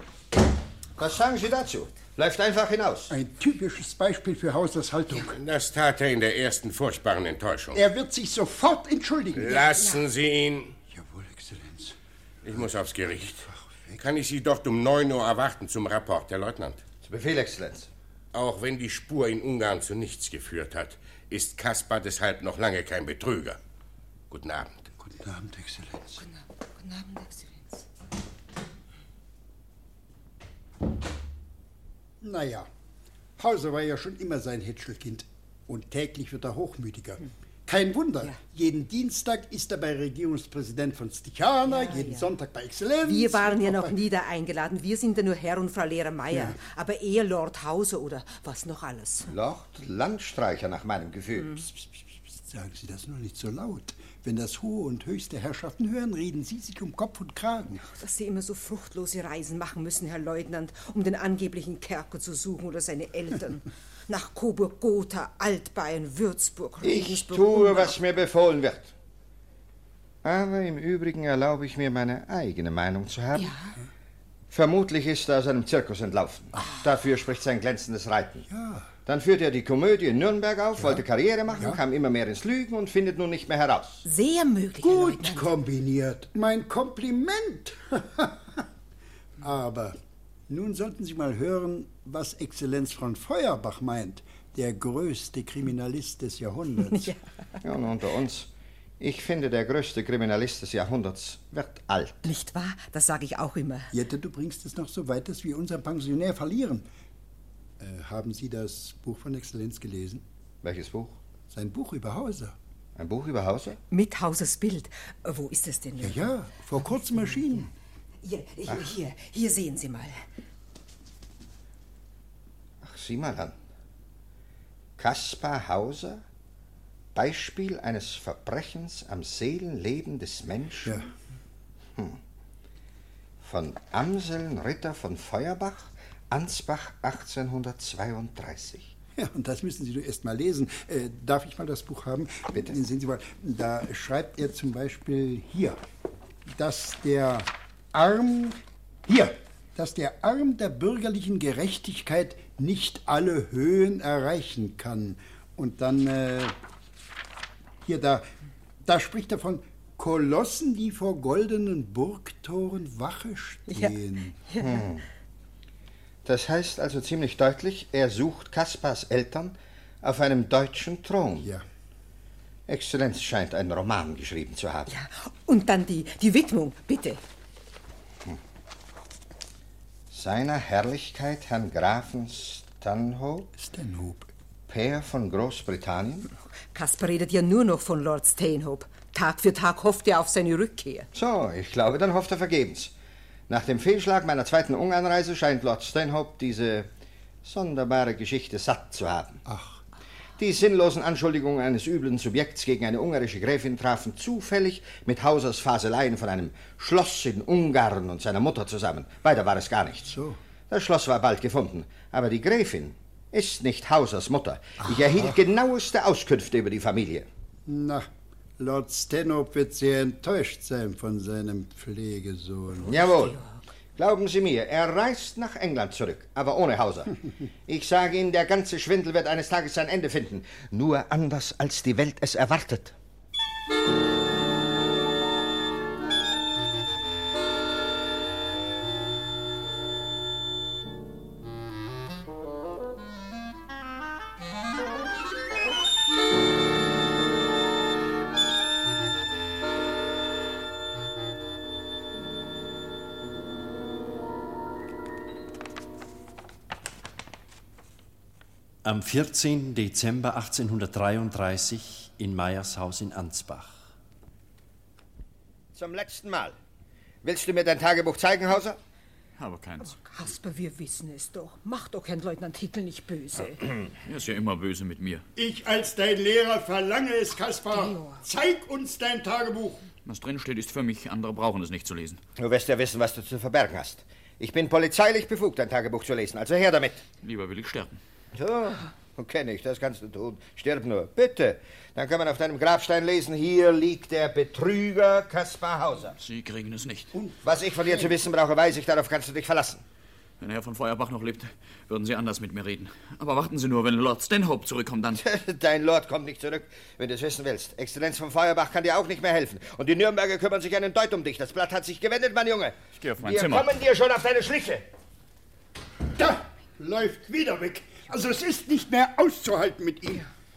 Was sagen Sie dazu? Läuft einfach hinaus. Ein typisches Beispiel für Hausers Haltung. Das tat er in der ersten furchtbaren Enttäuschung. Er wird sich sofort entschuldigen. Lassen Sie ihn. Jawohl, Exzellenz. Ich muss aufs Gericht. Kann ich Sie dort um 9 Uhr erwarten zum Rapport, Herr Leutnant? Zu Befehl, Exzellenz. Auch wenn die Spur in Ungarn zu nichts geführt hat, ist Kaspar deshalb noch lange kein Betrüger. Guten Abend. Guten Abend, Exzellenz. Guten Abend, Exzellenz. Naja, Hauser war ja schon immer sein Hätschelkind. Und täglich wird er hochmütiger. Kein Wunder, jeden Dienstag ist er bei Regierungspräsident von Stichana, jeden Sonntag bei Exzellenz. Wir waren ja und noch bei- nie da eingeladen. Wir sind ja nur Herr und Frau Lehrer Meier. Ja. Aber eher Lord Hauser oder was noch alles. Lord Landstreicher nach meinem Gefühl. Psst, psst, psst, psst, sagen Sie das nur nicht so laut. Wenn das hohe und höchste Herrschaften hören, reden Sie sich um Kopf und Kragen. Dass Sie immer so fruchtlose Reisen machen müssen, Herr Leutnant, um den angeblichen Kerker zu suchen oder seine Eltern. Nach Coburg, Gotha, Altbayern, Würzburg, Ich Regensburg. tue, Unna- was mir befohlen wird. Aber im Übrigen erlaube ich mir, meine eigene Meinung zu haben. Vermutlich ist er aus einem Zirkus entlaufen. Dafür spricht sein glänzendes Reiten. Ja. Dann führt er die Komödie in Nürnberg auf, wollte Karriere machen, kam immer mehr ins Lügen und findet nun nicht mehr heraus. Sehr möglich. Gut kombiniert. Mein Kompliment. Aber nun sollten Sie mal hören, was Exzellenz von Feuerbach meint, der größte Kriminalist des Jahrhunderts. Ja, und unter uns. Ich finde, der größte Kriminalist des Jahrhunderts wird alt. Nicht wahr? Das sage ich auch immer. Jette, du bringst es noch so weit, dass wir unseren Pensionär verlieren. Äh, haben Sie das Buch von Exzellenz gelesen? Welches Buch? Sein Buch über Hauser. Ein Buch über Hauser? Mit Hausers Bild. Wo ist es denn? Ja, ja, vor kurzem erschienen. Hier, hier, Ach. hier, hier sehen Sie mal. Ach, sieh mal an. Kaspar Hauser, Beispiel eines Verbrechens am Seelenleben des Menschen. Hm. Von Amseln Ritter von Feuerbach, Ansbach 1832. Ja, und das müssen Sie doch erst mal lesen. Äh, darf ich mal das Buch haben? Bitte. Sehen Sie mal, da schreibt er zum Beispiel hier, dass der Arm, hier, dass der Arm der bürgerlichen Gerechtigkeit nicht alle Höhen erreichen kann. Und dann, äh, hier, da, da spricht er von Kolossen, die vor goldenen Burgtoren Wache stehen. Ja. Hm. Das heißt also ziemlich deutlich, er sucht Kaspars Eltern auf einem deutschen Thron. Ja. Exzellenz scheint einen Roman geschrieben zu haben. Und dann die, die Widmung, bitte. Seiner Herrlichkeit Herrn Grafen Stanhope. Stanhope. Pair von Großbritannien. Kasper redet ja nur noch von Lord Stanhope. Tag für Tag hofft er auf seine Rückkehr. So, ich glaube, dann hofft er vergebens. Nach dem Fehlschlag meiner zweiten Ungarnreise scheint Lord Stanhope diese sonderbare Geschichte satt zu haben. Ach. Die sinnlosen Anschuldigungen eines üblen Subjekts gegen eine ungarische Gräfin trafen zufällig mit Hausers Faseleien von einem Schloss in Ungarn und seiner Mutter zusammen. Weiter war es gar nichts. So. Das Schloss war bald gefunden, aber die Gräfin ist nicht Hausers Mutter. Ich erhielt genaueste Auskünfte über die Familie. Na, Lord Stanhope wird sehr enttäuscht sein von seinem Pflegesohn. Jawohl. Glauben Sie mir, er reist nach England zurück, aber ohne Hauser. Ich sage Ihnen, der ganze Schwindel wird eines Tages sein Ende finden. Nur anders, als die Welt es erwartet. Am 14. Dezember 1833 in Meyers Haus in Ansbach. Zum letzten Mal. Willst du mir dein Tagebuch zeigen, Hauser? Aber keins. Kasper, wir wissen es doch. Mach doch Herrn Leutnant Hickel nicht böse. Er ist ja immer böse mit mir. Ich als dein Lehrer verlange es, Kaspar. Äh, Zeig uns dein Tagebuch. Was drin steht, ist für mich, andere brauchen es nicht zu lesen. Du wirst ja wissen, was du zu verbergen hast. Ich bin polizeilich befugt, dein Tagebuch zu lesen, also her damit. Lieber will ich sterben. So, kenne ich, das kannst du tun. Stirb nur, bitte. Dann kann man auf deinem Grabstein lesen, hier liegt der Betrüger Kaspar Hauser. Sie kriegen es nicht. Was ich von dir zu wissen brauche, weiß ich, darauf kannst du dich verlassen. Wenn Herr von Feuerbach noch lebte, würden Sie anders mit mir reden. Aber warten Sie nur, wenn Lord Stanhope zurückkommt, dann. Dein Lord kommt nicht zurück, wenn du es wissen willst. Exzellenz von Feuerbach kann dir auch nicht mehr helfen. Und die Nürnberger kümmern sich einen Deut um dich. Das Blatt hat sich gewendet, mein Junge. Ich gehe auf Wir kommen dir schon auf deine Schliche. Da läuft wieder weg. Also es ist nicht mehr auszuhalten mit ihm.